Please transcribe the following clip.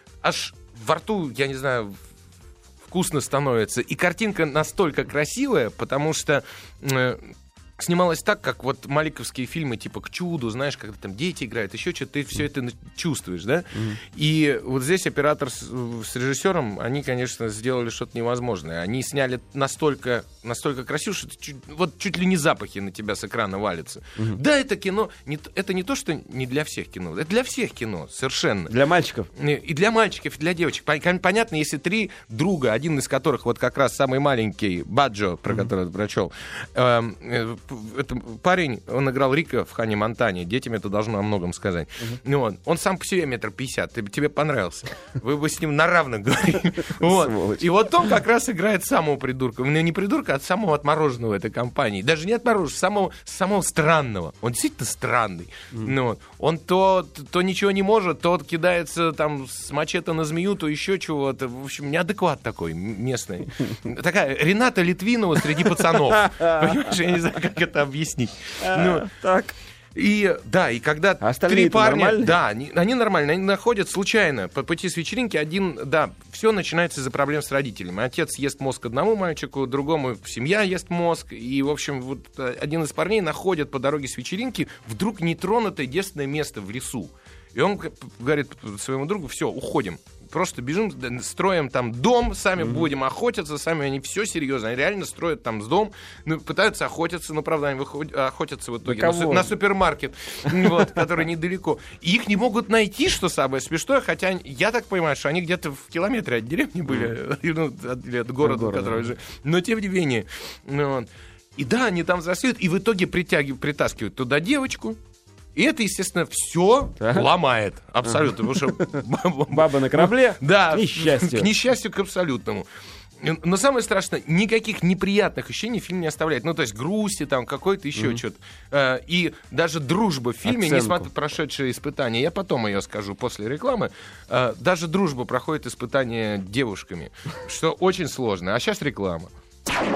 аж во рту, я не знаю, в- вкусно становится. И картинка настолько красивая, потому что э, снималась так, как вот маликовские фильмы типа «К чуду», знаешь, когда там дети играют, еще что-то, ты все это на- чувствуешь, да? И вот здесь оператор с, с режиссером, они, конечно, сделали что-то невозможное. Они сняли настолько, настолько красиво, что ты чуть, вот чуть ли не запахи на тебя с экрана валятся. Да, это кино, не т- это не то, что не для всех кино, это для всех кино, совершенно. Для мальчиков. Не, И для мальчиков, и для девочек. Пон- кон- Понятно, если три друга, один из которых вот как раз самый маленький, Баджо, про который ты прочел, эм, э, п- это парень, он играл Рика в Хане Монтане. Детям это должно о многом сказать. Ну, вот. он сам по себе метр пятьдесят, ты- тебе понравился. Вы бы с ним на равных говорили. Вот. И вот он как раз играет самого придурка. Ну, не придурка, а самого отмороженного этой компании. Даже не отмороженного, самого, самого странного. Он действительно странный. Ну, вот. он то, то ничего не может, то кидается там с мачете на змею, то еще чего-то. В общем, неадекват такой м- местный. Такая Рената Литвинова среди пацанов. Понимаешь, я не знаю, как это объяснить. Ну, Так. и да, и когда А остальные-то три парня, нормальные? да, они, они нормально, они находят случайно по пути с вечеринки один, да, все начинается из-за проблем с родителями. Отец ест мозг одному мальчику, другому семья ест мозг, и в общем вот э, один из парней находит по дороге с вечеринки вдруг нетронутое детственное место в лесу, и он г- говорит своему другу: все, уходим. Просто бежим, д- строим там дом, сами будем охотиться, сами они все серьезно, они реально строят там с дом, ну, пытаются охотиться, но правда они выход- охотятся в итоге на, су- кого? на супермаркет, вот, который недалеко. И их не могут найти, что самое смешное, хотя они- я так понимаю, что они где-то в километре от деревни были, ну, от, или от города, города, который же. Но тем не менее. ну, вот. И да, они там взрослеют, и в итоге притягив- притаскивают туда девочку. И это, естественно, все Так. ломает. Абсолютно. Потому что Баба на корабле. да. К несчастью. К несчастью, к абсолютному. Но самое страшное, никаких неприятных ощущений фильм не оставляет. Ну, то есть грусти, там, какой-то еще что-то. Э, И даже дружба в фильме, Оценку. несмотря на прошедшие испытания, я потом ее скажу после рекламы, э, даже дружба проходит испытания девушками, что очень сложно. А сейчас реклама.